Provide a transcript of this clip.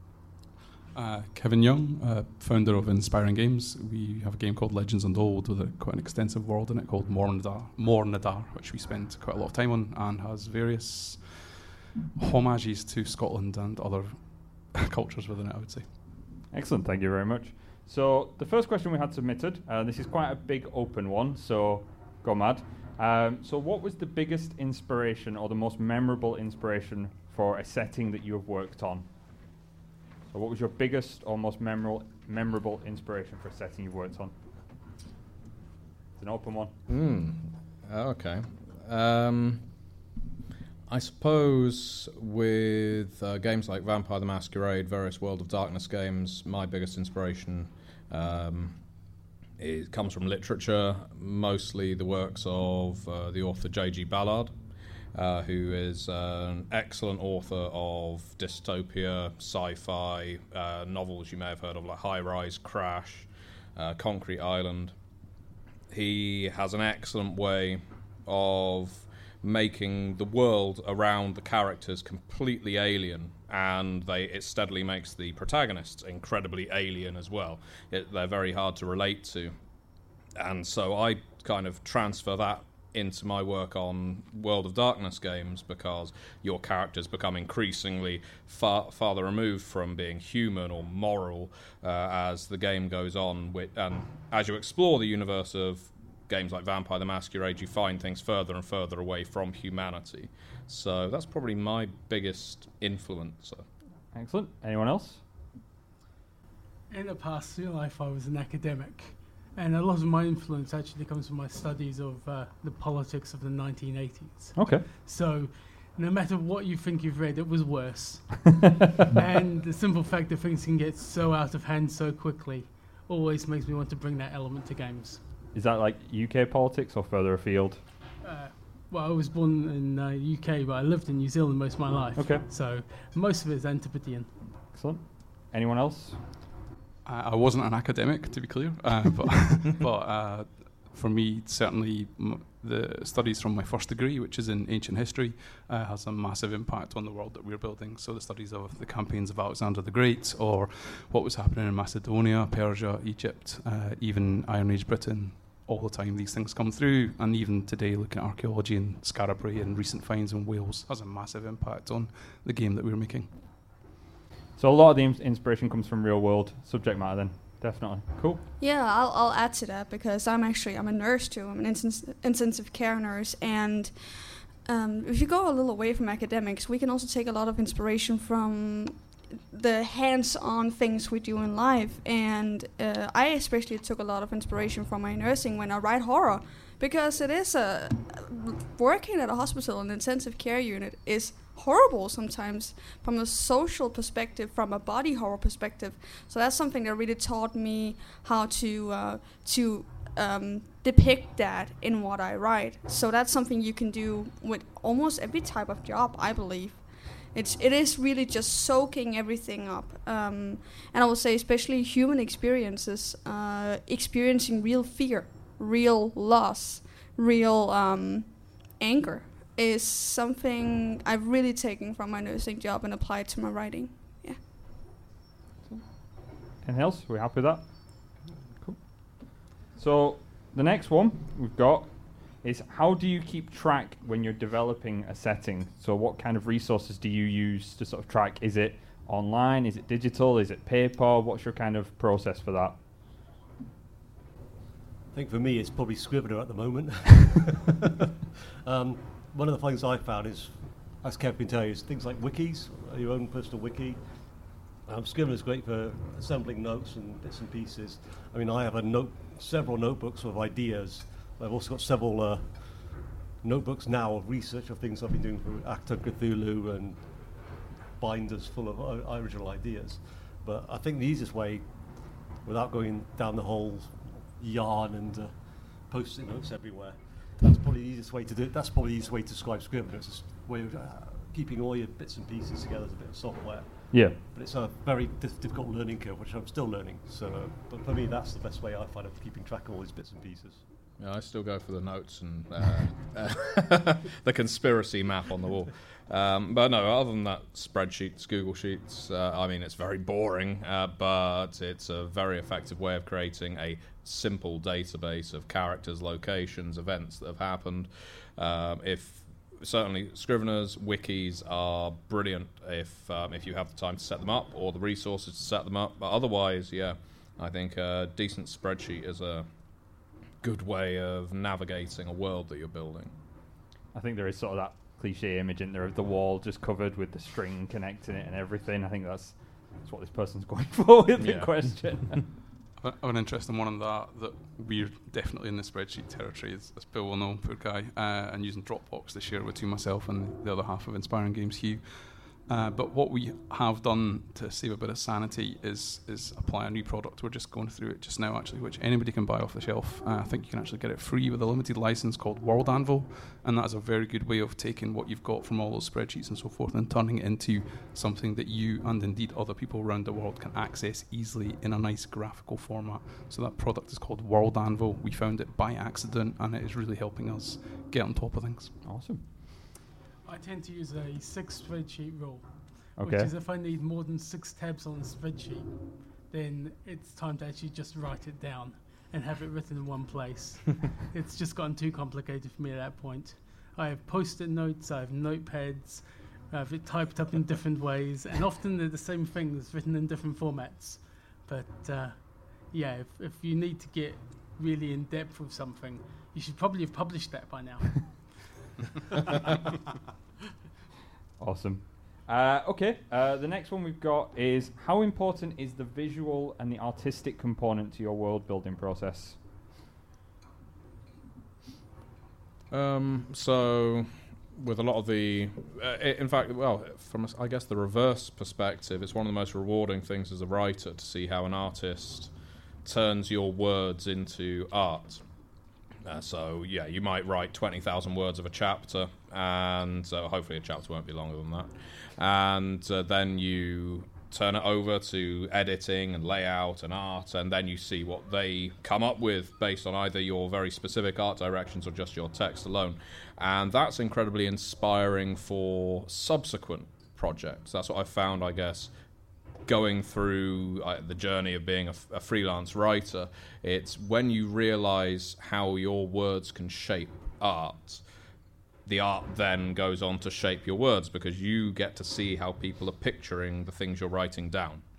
Uh, Kevin Young, uh, founder of Inspiring Games. We have a game called Legends Untold with a, quite an extensive world in it called Mornadar, Mornadar, which we spent quite a lot of time on and has various homages to Scotland and other cultures within it, I would say. Excellent, thank you very much. So the first question we had submitted, uh, this is quite a big open one, so go mad. Um, so what was the biggest inspiration or the most memorable inspiration for a setting that you have worked on? What was your biggest or most memorable memorable inspiration for a setting you've worked on? It's an open one. Mm. Okay. Um, I suppose with uh, games like Vampire the Masquerade, various World of Darkness games, my biggest inspiration um, comes from literature, mostly the works of uh, the author J.G. Ballard, uh, who is an excellent author of dystopia, sci-fi uh, novels you may have heard of, like High Rise, Crash, uh, Concrete Island. He has an excellent way of making the world around the characters completely alien and they it steadily makes the protagonists incredibly alien as well it, they're very hard to relate to and so i kind of transfer that into my work on World of Darkness games because your characters become increasingly far farther removed from being human or moral uh, as the game goes on. With, and as you explore the universe of games like Vampire the Masquerade, you find things further and further away from humanity. So that's probably my biggest influencer. Excellent. Anyone else? In a past in life, I was an academic, and a lot of my influence actually comes from my studies of uh, the politics of the 1980s. Okay. So, no matter what you think you've read, it was worse. and the simple fact that things can get so out of hand so quickly always makes me want to bring that element to games. Is that like UK politics or further afield? Uh, well, I was born in uh, UK, but I lived in New Zealand most of my life. Okay. So most of it is Antipodean. Excellent. Anyone else? I, I wasn't an academic, to be clear, uh, but, but uh, for me, certainly m- the studies from my first degree, which is in ancient history, uh, has a massive impact on the world that we're building. So the studies of the campaigns of Alexander the Great, or what was happening in Macedonia, Persia, Egypt, uh, even Iron Age Britain. All the time, these things come through, and even today, looking at archaeology in Skara Brae and recent finds in Wales has a massive impact on the game that we're making. So a lot of the inspiration comes from real world subject matter. Then definitely cool. Yeah, I'll, I'll add to that because I'm actually I'm a nurse too. I'm an intens- intensive care nurse, and um, if you go a little away from academics, we can also take a lot of inspiration from the hands-on things we do in life. And uh, I especially took a lot of inspiration from my nursing when I write horror, because it is a working at a hospital, an intensive care unit is horrible sometimes from a social perspective, from a body horror perspective. So that's something that really taught me how to uh, to um, depict that in what I write. So that's something you can do with almost every type of job, I believe. It's it is really just soaking everything up, um, and I would say especially human experiences, uh, experiencing real fear, real loss, real um, anger is something I've really taken from my nursing job and applied to my writing. Yeah. Anything else? Are we happy with that? Cool. So the next one we've got is how do you keep track when you're developing a setting? So what kind of resources do you use to sort of track? Is it online? Is it digital? Is it paper? What's your kind of process for that? I think for me, it's probably Scrivener at the moment. um, one of the things I found is, as Kev can tell you, is things like wikis, your own personal wiki. Um, Scrivener is great for assembling notes and bits and pieces. I mean, I have a note, several notebooks of ideas. I've also got several uh, notebooks now of research of things I've been doing for Achtung Cthulhu and binders full of o- original ideas. But I think the easiest way, without going down the whole yarn and uh, notes everywhere, that's probably the easiest way to do it. That's probably the easiest way to describe Scrivener. It's a way of uh, keeping all your bits and pieces together as a bit of software. Yeah. But it's a very dif- difficult learning curve, which I'm still learning. So, uh, but for me, that's the best way I find of keeping track of all these bits and pieces. Yeah, I still go for the notes and uh, uh, the conspiracy map on the wall. Um, but no, other than that, spreadsheets, Google Sheets, uh, I mean, it's very boring, uh, but it's a very effective way of creating a simple database of characters, locations, events that have happened. Um, if certainly Scriveners, wikis are brilliant if um, if you have the time to set them up or the resources to set them up. But otherwise, yeah, I think a decent spreadsheet is a good way of navigating a world that you're building. I think there is sort of that cliche image in there of the wall just covered with the string connecting it and everything. I think that's that's what this person's going for with the Yeah. question. I have an interesting one on that that we're definitely in the spreadsheet territory, as, as Bill will know, poor guy, uh, and using Dropbox to share with to myself and the other half of Inspiring Games, Hugh. Uh, but what we have done to save a bit of sanity is is apply a new product. We're just going through it just now, actually, which anybody can buy off the shelf. Uh, I think you can actually get it free with a limited license called World Anvil, and that is a very good way of taking what you've got from all those spreadsheets and so forth and turning it into something that you and indeed other people around the world can access easily in a nice graphical format. So that product is called World Anvil. We found it by accident, and it is really helping us get on top of things. awesome. I tend to use a six spreadsheet rule, Okay. which is if I need more than six tabs on a spreadsheet, then it's time to actually just write it down and have it written in one place. it's just gotten too complicated for me at that point. I have post-it notes, I have notepads, I have it typed up in different ways, and often they're the same things written in different formats. But uh, yeah, if, if you need to get really in depth with something, you should probably have published that by now. Awesome. Uh, okay, uh, the next one we've got is how important is the visual and the artistic component to your world building process? Um, so, with a lot of the, uh, i- in fact, well, from a s- I guess the reverse perspective, it's one of the most rewarding things as a writer to see how an artist turns your words into art. Uh, so yeah, you might write twenty thousand words of a chapter, and uh, hopefully a chapter won't be longer than that. And uh, then you turn it over to editing and layout and art, and then you see what they come up with based on either your very specific art directions or just your text alone. And that's incredibly inspiring for subsequent projects. That's what I found, I guess, going through uh, the journey of being a, f- a freelance writer. It's when you realize how your words can shape art the art then goes on to shape your words because you get to see how people are picturing the things you're writing down.